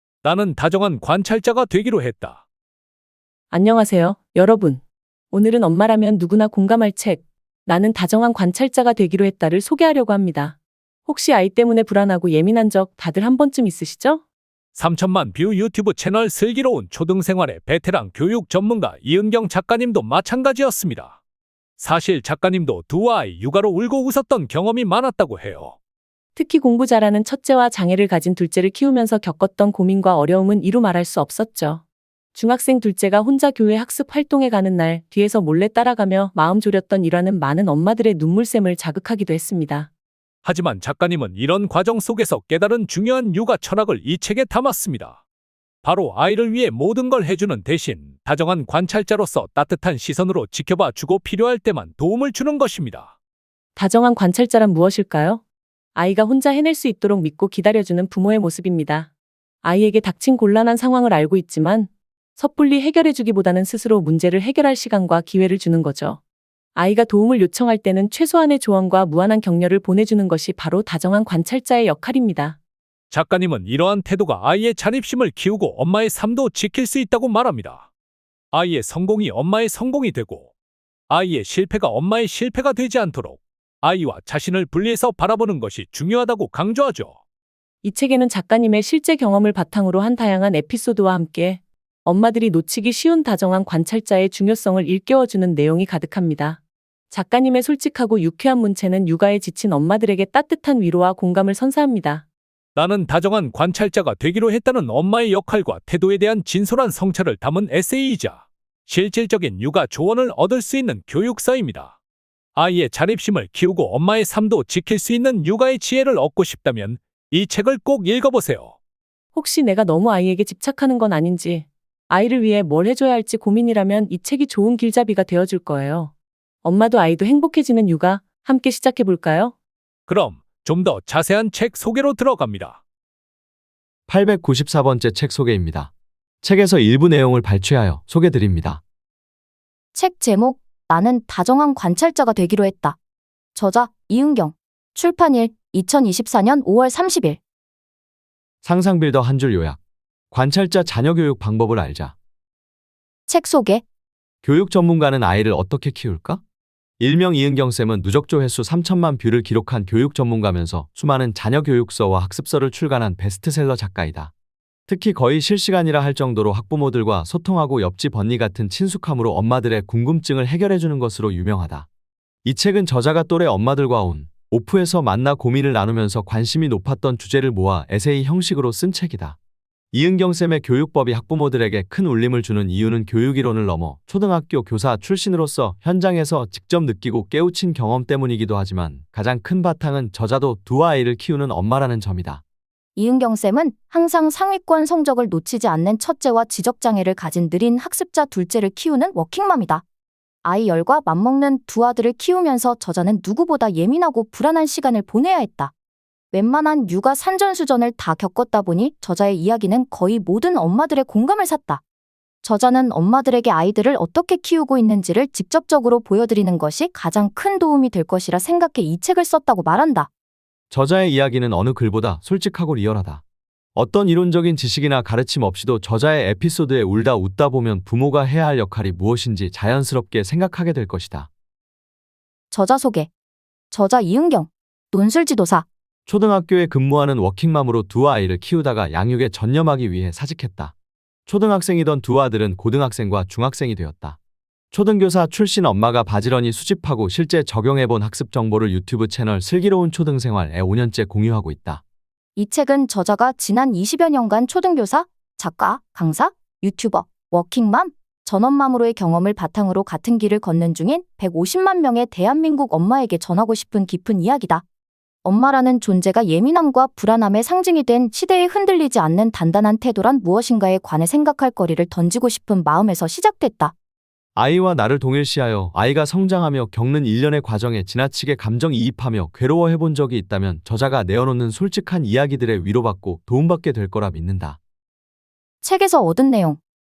나는 다정한 관찰자가 되기로 했다. 안녕하세요, 여러분. 오늘은 엄마라면 누구나 공감할 책, 나는 다정한 관찰자가 되기로 했다를 소개하려고 합니다. 혹시 아이 때문에 불안하고 예민한 적 다들 한 번쯤 있으시죠? 3천만 뷰 유튜브 채널 슬기로운 초등생활의 베테랑 교육 전문가 이은경 작가님도 마찬가지였습니다. 사실 작가님도 두 아이 육아로 울고 웃었던 경험이 많았다고 해요. 특히 공부 잘하는 첫째와 장애를 가진 둘째를 키우면서 겪었던 고민과 어려움은 이루 말할 수 없었죠. 중학생 둘째가 혼자 교회 학습 활동에 가는 날 뒤에서 몰래 따라가며 마음 졸였던 일화는 많은 엄마들의 눈물샘을 자극하기도 했습니다. 하지만 작가님은 이런 과정 속에서 깨달은 중요한 육아 철학을 이 책에 담았습니다. 바로 아이를 위해 모든 걸 해주는 대신 다정한 관찰자로서 따뜻한 시선으로 지켜봐 주고 필요할 때만 도움을 주는 것입니다. 다정한 관찰자란 무엇일까요? 아이가 혼자 해낼 수 있도록 믿고 기다려주는 부모의 모습입니다. 아이에게 닥친 곤란한 상황을 알고 있지만 섣불리 해결해주기보다는 스스로 문제를 해결할 시간과 기회를 주는 거죠. 아이가 도움을 요청할 때는 최소한의 조언과 무한한 격려를 보내주는 것이 바로 다정한 관찰자의 역할입니다. 작가님은 이러한 태도가 아이의 자립심을 키우고 엄마의 삶도 지킬 수 있다고 말합니다. 아이의 성공이 엄마의 성공이 되고 아이의 실패가 엄마의 실패가 되지 않도록 아이와 자신을 분리해서 바라보는 것이 중요하다고 강조하죠. 이 책에는 작가님의 실제 경험을 바탕으로 한 다양한 에피소드와 함께 엄마들이 놓치기 쉬운 다정한 관찰자의 중요성을 일깨워주는 내용이 가득합니다. 작가님의 솔직하고 유쾌한 문체는 육아에 지친 엄마들에게 따뜻한 위로와 공감을 선사합니다. 나는 다정한 관찰자가 되기로 했다는 엄마의 역할과 태도에 대한 진솔한 성찰을 담은 에세이이자 실질적인 육아 조언을 얻을 수 있는 교육서입니다. 아이의 자립심을 키우고 엄마의 삶도 지킬 수 있는 육아의 지혜를 얻고 싶다면 이 책을 꼭 읽어보세요. 혹시 내가 너무 아이에게 집착하는 건 아닌지, 아이를 위해 뭘 해줘야 할지 고민이라면 이 책이 좋은 길잡이가 되어줄 거예요. 엄마도 아이도 행복해지는 육아, 함께 시작해볼까요? 그럼 좀 더 자세한 책 소개로 들어갑니다. 894번째 책 소개입니다. 책에서 일부 내용을 발췌하여 소개드립니다. 책 제목 나는 다정한 관찰자가 되기로 했다. 저자 이은경. 출판일 2024년 5월 30일. 상상 빌더 한 줄 요약. 관찰자 자녀 교육 방법을 알자. 책 소개. 교육 전문가는 아이를 어떻게 키울까? 일명 이은경 쌤은 누적조 횟수 3천만 뷰를 기록한 교육 전문가면서 수많은 자녀 교육서와 학습서를 출간한 베스트셀러 작가이다. 특히 거의 실시간이라 할 정도로 학부모들과 소통하고 옆집 언니 같은 친숙함으로 엄마들의 궁금증을 해결해주는 것으로 유명하다. 이 책은 저자가 또래 엄마들과 온 오프에서 만나 고민을 나누면서 관심이 높았던 주제를 모아 에세이 형식으로 쓴 책이다. 이은경쌤의 교육법이 학부모들에게 큰 울림을 주는 이유는 교육이론을 넘어 초등학교 교사 출신으로서 현장에서 직접 느끼고 깨우친 경험 때문이기도 하지만 가장 큰 바탕은 저자도 두 아이를 키우는 엄마라는 점이다. 이은경 쌤은 항상 상위권 성적을 놓치지 않는 첫째와 지적장애를 가진 느린 학습자 둘째를 키우는 워킹맘이다. 아이 열과 맞먹는 두 아들을 키우면서 저자는 누구보다 예민하고 불안한 시간을 보내야 했다. 웬만한 육아 산전수전을 다 겪었다 보니 저자의 이야기는 거의 모든 엄마들의 공감을 샀다. 저자는 엄마들에게 아이들을 어떻게 키우고 있는지를 직접적으로 보여드리는 것이 가장 큰 도움이 될 것이라 생각해 이 책을 썼다고 말한다. 저자의 이야기는 어느 글보다 솔직하고 리얼하다. 어떤 이론적인 지식이나 가르침 없이도 저자의 에피소드에 울다 웃다 보면 부모가 해야 할 역할이 무엇인지 자연스럽게 생각하게 될 것이다. 저자 소개. 저자 이은경. 논술지도사. 초등학교에 근무하는 워킹맘으로 두 아이를 키우다가 양육에 전념하기 위해 사직했다. 초등학생이던 두 아들은 고등학생과 중학생이 되었다. 초등교사 출신 엄마가 바지런히 수집하고 실제 적용해본 학습 정보를 유튜브 채널 슬기로운 초등생활에 5년째 공유하고 있다. 이 책은 저자가 지난 20여 년간 초등교사, 작가, 강사, 유튜버, 워킹맘, 전엄맘으로의 경험을 바탕으로 같은 길을 걷는 중인 150만 명의 대한민국 엄마에게 전하고 싶은 깊은 이야기다. 엄마라는 존재가 예민함과 불안함의 상징이 된 시대에 흔들리지 않는 단단한 태도란 무엇인가에 관해 생각할 거리를 던지고 싶은 마음에서 시작됐다. 아이와 나를 동일시하여 아이가 성장하며 겪는 일련의 과정에 지나치게 감정이입하며 괴로워해 본 적이 있다면 저자가 내어놓는 솔직한 이야기들에 위로받고 도움받게 될 거라 믿는다. 책에서 얻은 내용.